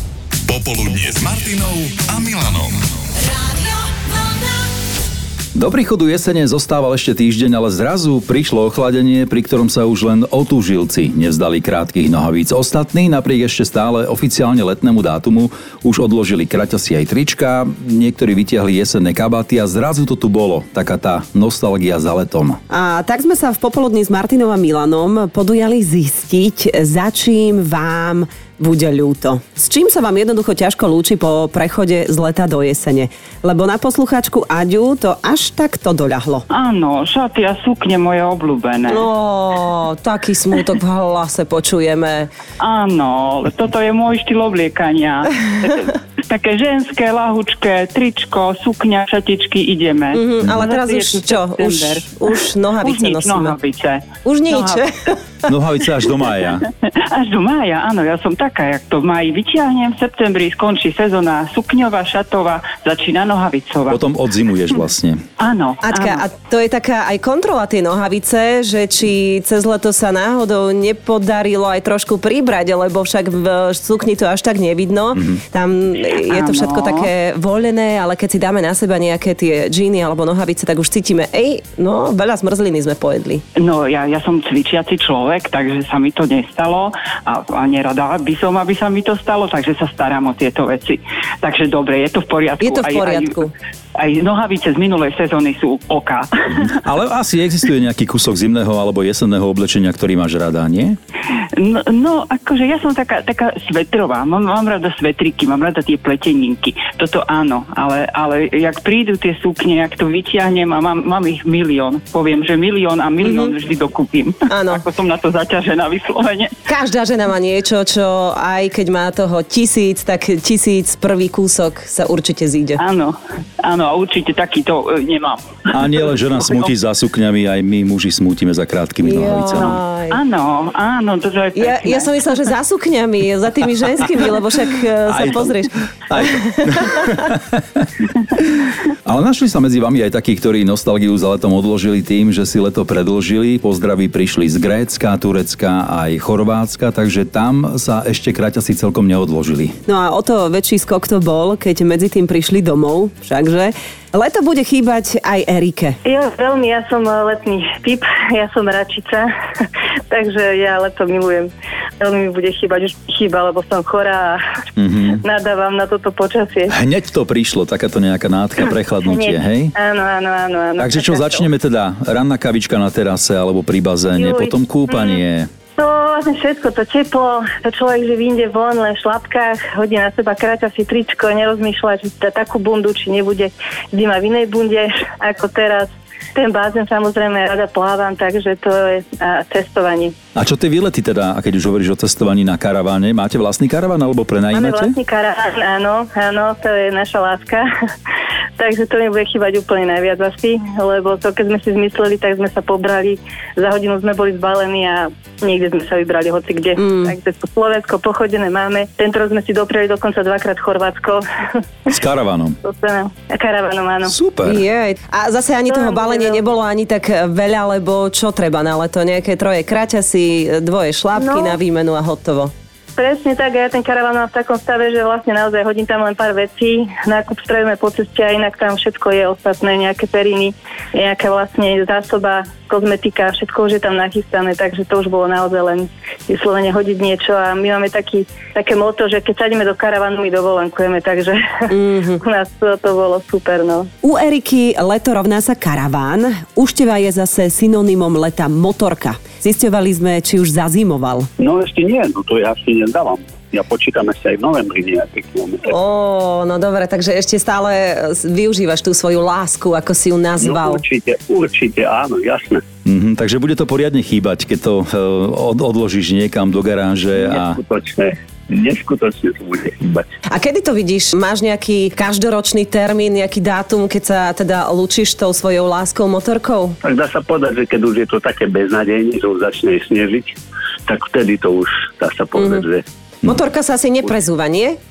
Popoludnie s Martinou a Milanom. Radio Vlna. Do príchodu jesene zostával ešte týždeň, ale zrazu prišlo ochladenie, pri ktorom sa už len otúžilci nevzdali krátkých nohavíc. Ostatní, napriek ešte stále oficiálne letnému dátumu, už odložili kraťasy aj trička, niektorí vytiahli jesenné kabaty a zrazu to tu bolo, taká tá nostalgia za letom. A tak sme sa v popoludní s Martinom a Milanom podujali zistiť, za čím vám bude ľúto. S čím sa vám jednoducho ťažko lúči po prechode z leta do jesene. Lebo na poslucháčku Aďu to až takto doľahlo. Áno, šaty a sukne moje obľúbené. No, taký smútok v hlase počujeme. Áno, toto je môj štýl obliekania. Také ženské, lahučké, tričko, sukňa, šatičky, ideme. Mhm. Mm, ale Za teraz už 30. čo? Už, september. už Už nohavice nič, nosíme. nohavice. Už nič. Nohavice až do mája. Až do mája, áno, ja som taká, jak to v máji vyťahnem, v septembri skončí sezóna sukňová, šatová, začína nohavicová. Potom odzimuješ vlastne. Áno, Aťka, áno. a to je taká aj kontrola tej nohavice, že či cez leto sa náhodou nepodarilo aj trošku pribrať, lebo však v sukni to až tak nevidno. Mhm. Mm-hmm. Tam je to Áno. všetko také volené, ale keď si dáme na seba nejaké tie džíny alebo nohavice, tak už cítime, ej, no veľa zmrzliny sme pojedli. No, ja, ja som cvičiaci človek, takže sa mi to nestalo a, a nerada by som, aby sa mi to stalo, takže sa starám o tieto veci. Takže dobre, je to v poriadku. Je to v poriadku. Aj, aj, aj nohavice z minulej sezóny sú oka. Mhm. Ale asi existuje nejaký kúsok zimného alebo jesenného oblečenia, ktorý máš rada, nie? No, no akože ja som taká, taká svetrová, mám, mám rada svetriky, mám rada tie pleteninky, toto áno, ale, ale jak prídu tie sukne, jak to vyťahnem a mám, mám ich milión, poviem, že milión a milión mm-hmm. vždy dokúpim. Mhm. Áno. Ako som na to zaťažená vyslovene. Každá žena má niečo, čo aj keď má toho tisíc, tak tisíc prvý kúsok sa určite zíde. Áno, áno, a určite takýto e, nemám. A nie len žena smutí za sukňami, aj my muži smutíme za krátkými nohavicami. Jaj. Áno, áno, to je Ja, pekné. ja som myslela, že za sukňami, za tými ženskými, lebo však e, sa Aj to. pozrieš. Aj to. Ale našli sa medzi vami aj takí, ktorí nostalgiu za letom odložili tým, že si leto predlžili. Pozdravy prišli z Grécka, Turecka aj Chorvátska, takže tam sa ešte kraťasi celkom neodložili. No a o to väčší skok to bol, keď medzi tým prišli domov, všakže. Leto bude chýbať aj Erike. Ja veľmi, ja som eh, letný typ, ja som račica, takže ja leto milujem. Veľmi mi bude chýbať, už mi chýba, lebo som chorá a Mhm. nadávam na toto počasie. Hneď to prišlo, takáto nejaká Hm, nádcha prechladnutie, hej? Áno, áno, áno. áno. Takže čo, Taká- začneme teda? Ranná kavička na terase alebo pri bazéne, Juj. Hm. potom kúpanie. To vlastne všetko, to teplo, to človek, že vyjde von len v šlapkách, hodí na seba kráťa si tričko, nerozmýšľa, či dá takú bundu, či nebude zima v inej bunde ako teraz. Ten bazén samozrejme rada plávam, takže to je a, cestovanie. A čo tie výlety teda, a keď už hovoríš o cestovaní na karaváne, máte vlastný karaván alebo Máme prenajímate? vlastný karaván, áno, áno, to je naša láska. Takže to mi bude chýbať úplne najviac asi, lebo to, keď sme si zmysleli, tak sme sa pobrali, za hodinu sme boli zbalení a niekde sme sa vybrali hoci kde. Mm. Takže to Slovensko pochodené máme. Tento rok sme si dopreli dokonca dvakrát Chorvátsko. S karavánom. to sa nám, a karavanom, áno. Super. Je. A zase ani To toho nám bude balenia veľa. nebolo ani tak veľa, lebo čo treba na leto? Nejaké troje kraťasy, dvoje šlápky No. na výmenu a hotovo. Presne tak, a ja ten karaván mám v takom stave, že vlastne naozaj hodím tam len pár vecí, nákup strojíme po ceste a inak tam všetko je ostatné, nejaké periny, nejaká vlastne zásoba, kozmetika, všetko už je tam nachystané, takže to už bolo naozaj len vyslovene hodiť niečo a my máme taký, také moto, že keď sadíme do karavanu, my dovolenkujeme, takže mm-hmm. u nás to, to bolo super, no. U Eriky leto rovná sa karaván, ušteva je zase synonymom leta motorka. Zistovali sme, či už zazimoval. No ešte nie, no to ja ešte nedávam. Ja počítam ešte aj v novembri nejaké kilometre. Ó, no dobre, takže ešte stále e, využívaš tú svoju lásku, ako si ju No nazval. určite, určite, áno, jasné. Mhm, takže bude to poriadne chýbať, keď to e, od, odložíš niekam do garáže a Neskutočné, neskutočne to bude chýbať. A kedy to vidíš? Máš nejaký každoročný termín, nejaký dátum, keď sa teda lúčiš tou svojou láskou motorkou? Tak dá sa povedať, že keď už je to také beznadejne, že už začne snežiť, tak vtedy to už dá sa povedať, mm-hmm. že Motorka sa asi neprezúva, nie?